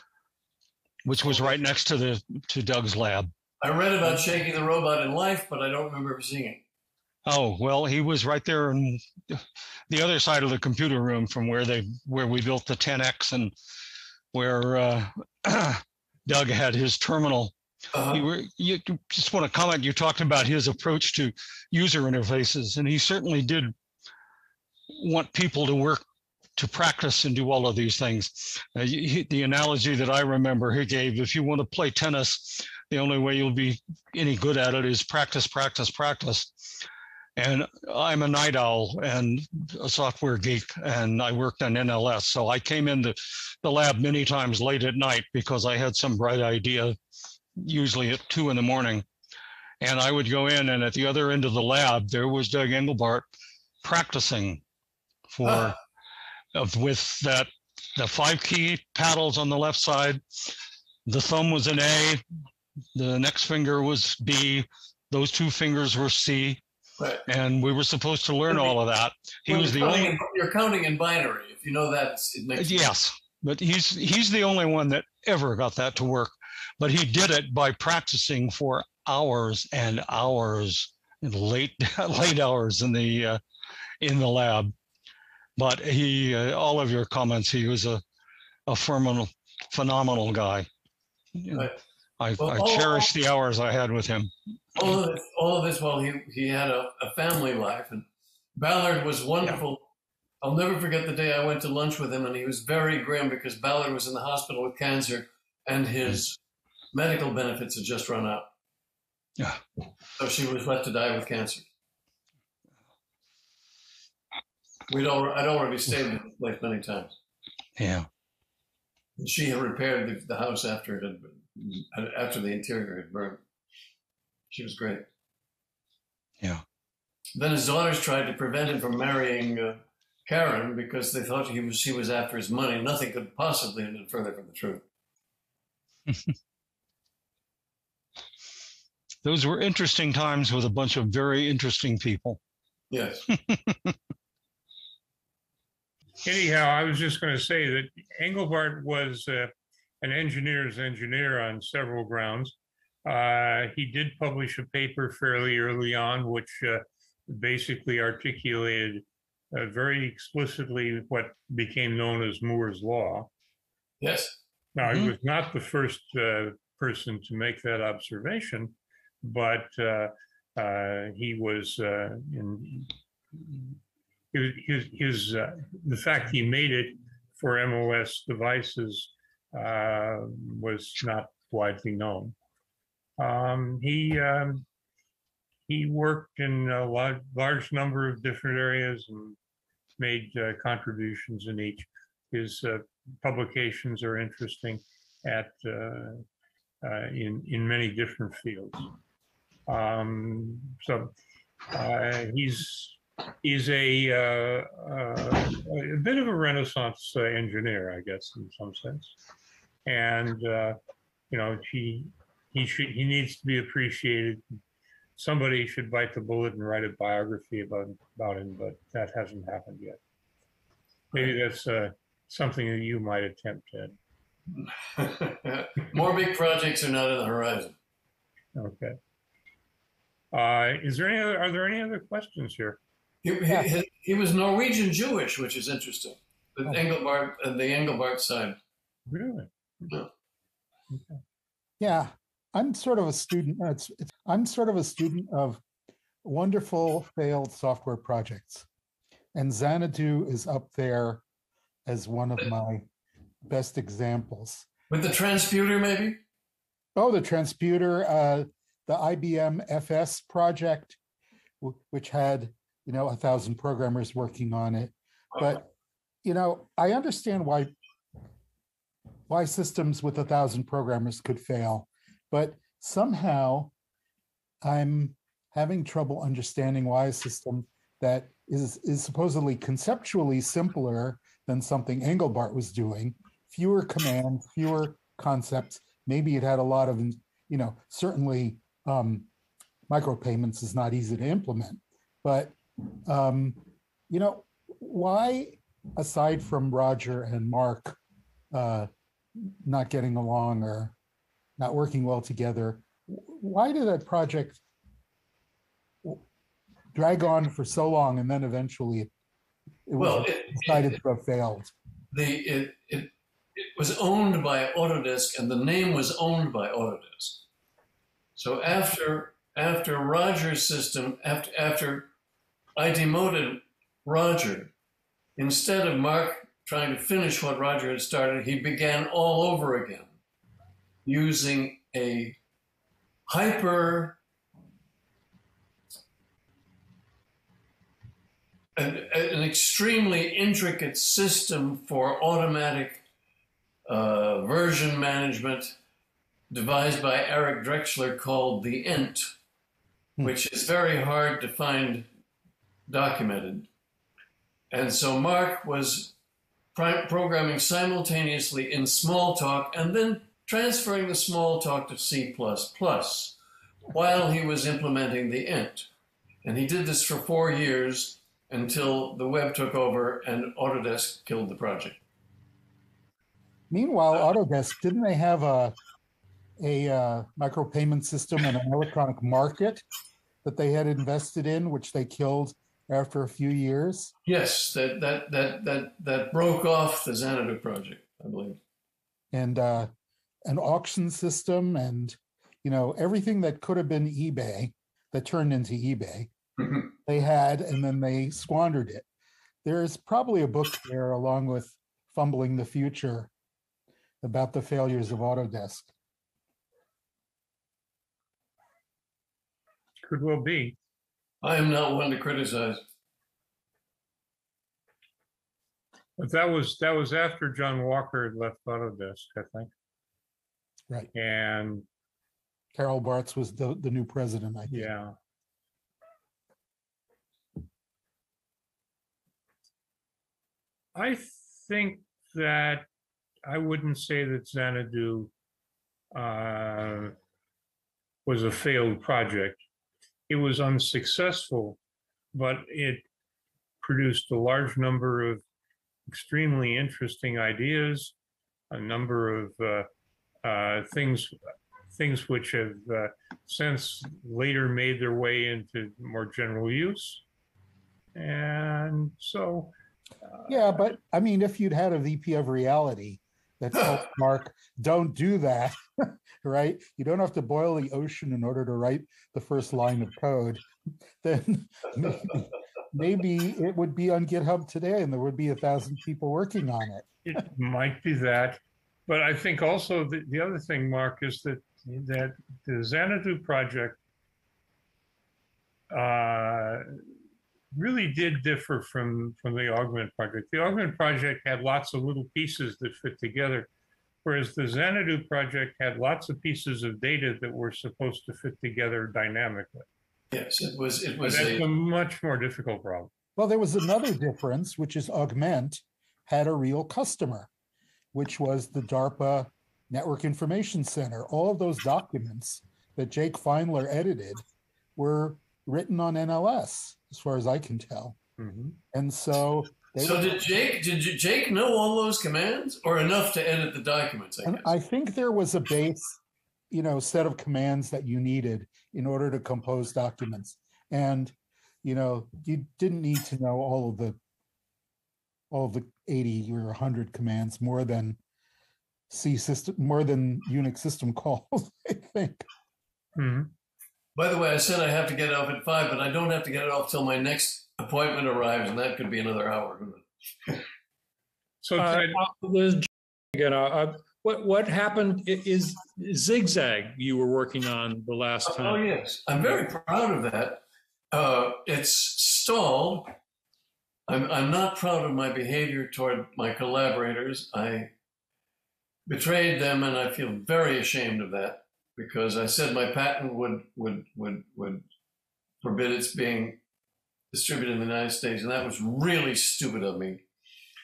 which was right next to the to Doug's lab. I read about Shaky the robot in life, but I don't remember ever seeing it. Oh well, he was right there on the other side of the computer room from where they where we built the TENEX and where uh, Doug had his terminal. Uh-huh. You were you just want to comment. You talked about his approach to user interfaces, and he certainly did want people to work to practice and do all of these things. Uh, he, the analogy that I remember he gave: if you want to play tennis, the only way you'll be any good at it is practice, practice, practice. And I'm a night owl and a software geek, and I worked on NLS. So I came into the lab many times late at night because I had some bright idea, usually at two in the morning. And I would go in, and at the other end of the lab, there was Doug Engelbart practicing for Ah. of with that the five key paddles on the left side. The thumb was an A, the next finger was B, those two fingers were C, Right. and we were supposed to learn all of that. He Well, was the only in- you're counting in binary. If you know that, it makes yes, but he's he's the only one that ever got that to work. But he did it by practicing for hours and hours, and late late hours in the uh, in the lab. But he, uh, all of your comments, he was a a phenomenal phenomenal guy. Right. I, Well, I all- cherish the hours I had with him. All of this, all of this while he, he had a, a family life. And Ballard was wonderful. I'll never forget the day I went to lunch with him, and he was very grim because Ballard was in the hospital with cancer, and his medical benefits had just run out. Yeah. So she was left to die with cancer. We don't. I'd already stayed in the place many times. Yeah. And she had repaired the, the house after it had been, after the interior had burned. She was great. Yeah. Then his daughters tried to prevent him from marrying uh, Karen because they thought he was he was after his money. Nothing could possibly have been further from the truth. Those were interesting times with a bunch of very interesting people. Yes. Anyhow, I was just going to say that Engelbart was uh, an engineer's engineer on several grounds. Uh, he did publish a paper fairly early on, which uh, basically articulated uh, very explicitly what became known as Moore's Law. Yes. Now, Mhm. he was not the first uh, person to make that observation, but uh, uh, he was uh, in his, his, his uh, the fact he made it for MOS devices uh, was not widely known. Um, he um, he worked in a large, large number of different areas and made uh, contributions in each. His uh, publications are interesting at uh, uh, in in many different fields. Um, so uh, he's he's a uh, a bit of a Renaissance engineer, I guess, in some sense, and you know he he should he needs to be appreciated. Somebody should bite the bullet and write a biography about about him, but that hasn't happened yet. Maybe that's uh, something that you might attempt, Ted. More big projects are not on the horizon. Okay. Uh, is there any other? Are there any other questions here? He, he, he, he was Norwegian Jewish, which is interesting. The Engelbart, uh, the Engelbart side. Really? Yeah, I'm sort of a student. uh, It's, it's, I'm sort of a student of wonderful failed software projects, and Xanadu is up there as one of my best examples. With the transputer, maybe? Oh, the transputer, uh, the IBM FS project, w- which had you know a thousand programmers working on it, but you know I understand why why systems with a thousand programmers could fail, but somehow I'm having trouble understanding why a system that is is supposedly conceptually simpler than something Engelbart was doing, fewer commands, fewer concepts. Maybe it had a lot of, you know, certainly um, micropayments is not easy to implement, but um, you know, why aside from Roger and Mark uh, not getting along or not working well together, why did that project drag on for so long and then eventually it, it Well, was it, decided to have failed? the it, it it was owned by Autodesk, and the name was owned by Autodesk. So after after Roger's system, after after I demoted Roger, instead of Mark trying to finish what Roger had started, he began all over again using a hyper an, an extremely intricate system for automatic uh, version management devised by Eric Drexler called the ENT, which is very hard to find documented. And so Mark was programming simultaneously in Smalltalk and then transferring the Smalltalk to C while he was implementing the Ent. And he did this for four years until the web took over and Autodesk killed the project. Meanwhile, Autodesk didn't they have a a uh, micropayment system and an electronic market that they had invested in, which they killed after a few years? Yes, that that that that that broke off the Xanadu project, I believe. And uh, an auction system, and you know everything that could have been eBay that turned into eBay, mm-hmm. they had, and then they squandered it. There's probably a book there along with Fumbling the Future about the failures of Autodesk. Could well be. I am not one to criticize. But that was, that was after John Walker had left Autodesk, I think. Right. And Carol Bartz was the, the new president, I think. yeah. I think that I wouldn't say that Xanadu uh, was a failed project. It was unsuccessful, but it produced a large number of extremely interesting ideas, a number of uh, uh, things things which have uh, since later made their way into more general use. And so, Yeah, but I mean, if you'd had a VP of reality that told Mark, don't do that, right? You don't have to boil the ocean in order to write the first line of code, then maybe, maybe it would be on GitHub today and there would be a thousand people working on it. it might be that. But I think also the, the other thing, Mark, is that that the Xanadu project uh, really did differ from from the Augment project. The Augment project had lots of little pieces that fit together, whereas the Xanadu project had lots of pieces of data that were supposed to fit together dynamically. Yes, it was. It was that's a. a much more difficult problem. Well, there was another difference, which is Augment had a real customer, which was the DARPA Network Information Center. All of those documents that Jake Feinler edited were written on NLS, as far as I can tell. Mhm. And so they So did Jake? Did Jake know all those commands, or enough to edit the documents? I guess. I think there was a base, you know, set of commands that you needed in order to compose documents. And, you know, you didn't need to know all of the all of the 80 or 100 commands more than C system, more than Unix system calls, I think. Mhm. By the way, I said I have to get off at five, but I don't have to get it off till my next appointment arrives, and that could be another hour. So Uh, Ted, Liz, again, uh, uh, what what happened i- is zigzag you were working on the last time. Oh yes, I'm very proud of that. Uh, it's stalled. I'm I'm not proud of my behavior toward my collaborators. I betrayed them, and I feel very ashamed of that because I said my patent would would would would forbid its being distributed in the United States, and that was really stupid of me.